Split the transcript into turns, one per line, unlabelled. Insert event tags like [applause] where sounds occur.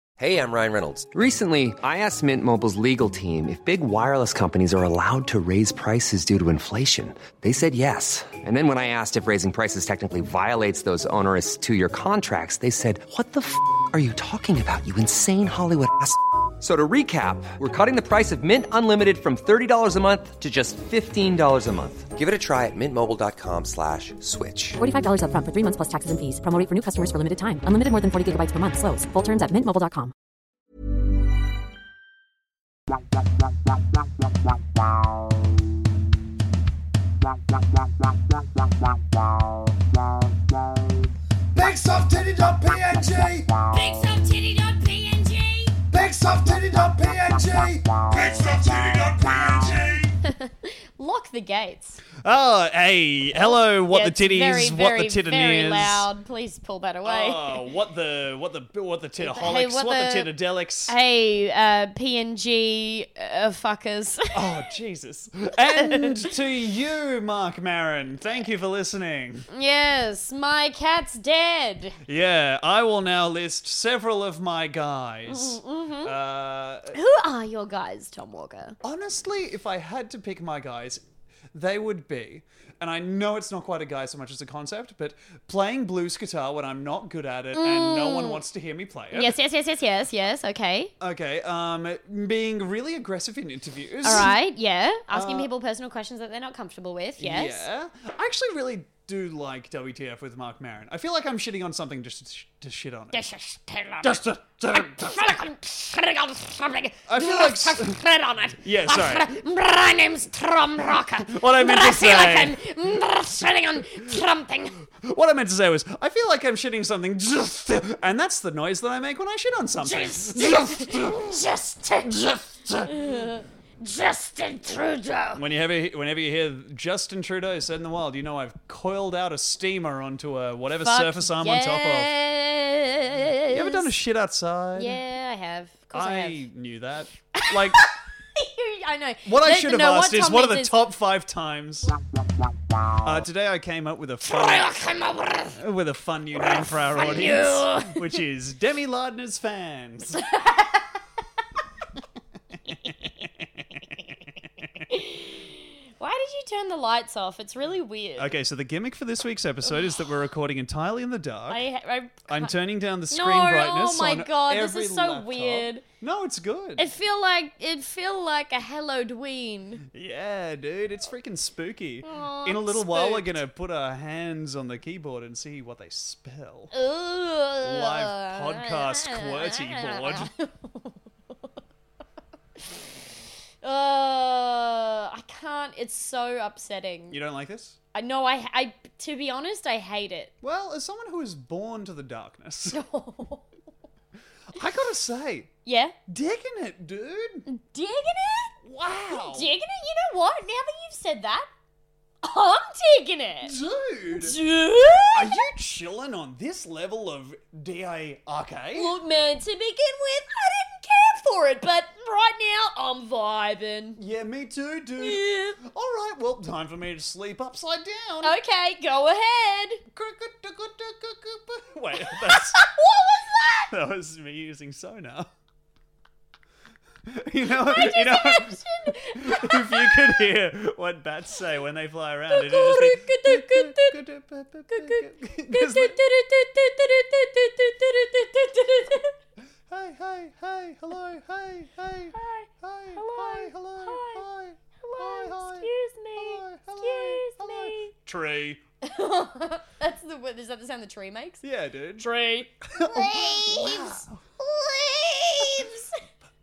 Hey, I'm Ryan Reynolds. Recently, I asked Mint Mobile's legal team if big wireless companies are allowed to raise prices due to inflation. They said yes. And then when I asked if raising prices technically violates those onerous two year contracts, they said, What the f are you talking about, you insane Hollywood ass? f- So to recap, we're cutting the price of Mint Unlimited from $30 a month to just $15 a month. Give it a try at mintmobile.com slash switch.
$45 upfront for three months plus taxes and fees. Promo rate for new customers for limited time. Unlimited more than 40 gigabytes per month. Slows. Full terms at mintmobile.com.
Bigsoft.png!
BigSoftTitty.png.
Bigsoft.png! Bigsoft.png!
Lock the gates.
Oh, hey, hello, what
Yeah,
the
it's
titties,
very,
what
very,
the titten
very
is.
loud. Please pull that away.
Oh, what the what the what the titaholics,
Hey,
what,
what
the,
the-
titadelics.
Hey, uh, PNG uh, fuckers.
Oh
[laughs]
Jesus! And to you, Mark Marin, thank you for listening.
yes, my cat's dead.
Yeah, I will now list several of my guys.
Mm-hmm,
Uh,
Who are your guys, Tom Walker?
honestly, if I had to pick my guys, they would be, and I know it's not quite a guy so much as a concept, but playing blues guitar when I'm not good at it and no one wants to hear me play it.
Mm. Yes, yes, yes, yes, yes, yes. Okay.
Okay. Um, being really aggressive in interviews.
All right. Yeah. Asking people personal questions that they're not comfortable with. Yes.
Uh, Yeah. I actually really do like WTF with Mark Maron. I feel like I'm shitting on something just to, sh- to shit on it.
Yes, yes, tell on
Just to- to-
it.
I
[laughs]
feel like s-
Tread on it.
Yeah, sorry.
My name's Tom Rocker.
What I meant to say-
Treading on something.
what I meant to say was I feel like I'm shitting something just, to- and that's the noise that I make when I shit on something. [laughs]
Just, just, Justin Trudeau.
Whenever, whenever you hear Justin Trudeau said in the wild, you know I've coiled out a steamer onto a whatever surface I'm on top of. You ever done a shit outside?
Yeah, I have. Of course I, have. [laughs]
I knew that. Like,
I know.
what I
No,
should have
no,
asked is
Tom
what are the
means
top five times? Uh, today I came up with a fun, with a fun new name for our audience,
[laughs]
which is Demi Lardner's fans.
Why did you turn the lights off? It's really weird.
Okay, so the gimmick for this week's episode is that we're recording entirely in the dark.
I, I,
I'm turning down the screen
No, oh
brightness.
my
on
God, this
every
is so
laptop.
weird.
No, it's good.
it feel like it feel like a Halloween.
Yeah, dude, it's freaking spooky.
Aw,
in a
I'm
little while, we're
spooked.
gonna put our hands on the keyboard and see what they spell.
Ugh.
Live
[laughs]
podcast QWERTY board.
Uh, I can't. It's so upsetting.
You don't like this?
I know. I, I. To be honest, I hate it. [laughs]
Well, as someone who was born to the [laughs] darkness, I gotta say,
yeah.
digging it, dude.
Digging it.
Wow,
[laughs] Digging it. You know what? Now that you've said that, I'm digging
[laughs]
it.
dude.
Dude. [laughs]
Are you chilling on this level of D-A-R-K?
Look, man. To begin with, I didn't care for it, but right now I'm vibing. [laughs]
Yeah, me too, dude.
Yeah. Oh.
All right, well, time for me to sleep upside down.
Okay, go ahead.
[laughs] Wait, that's, [laughs]
What was that?
that was me using sonar. [laughs] you know, you know [laughs] if you could hear what bats say when they fly around, it'd just be. [laughs] There's like, Hi, hi, hi, hello, hi, hi, hi, hi, hi, hello, hi, hi, hi,
Excuse me.
hello, hello,
Excuse me.
hello. Tree.
[laughs] That's the what is that the sound the tree makes?
Yeah, dude.
Tree. Leaves.
[laughs]
Leaves.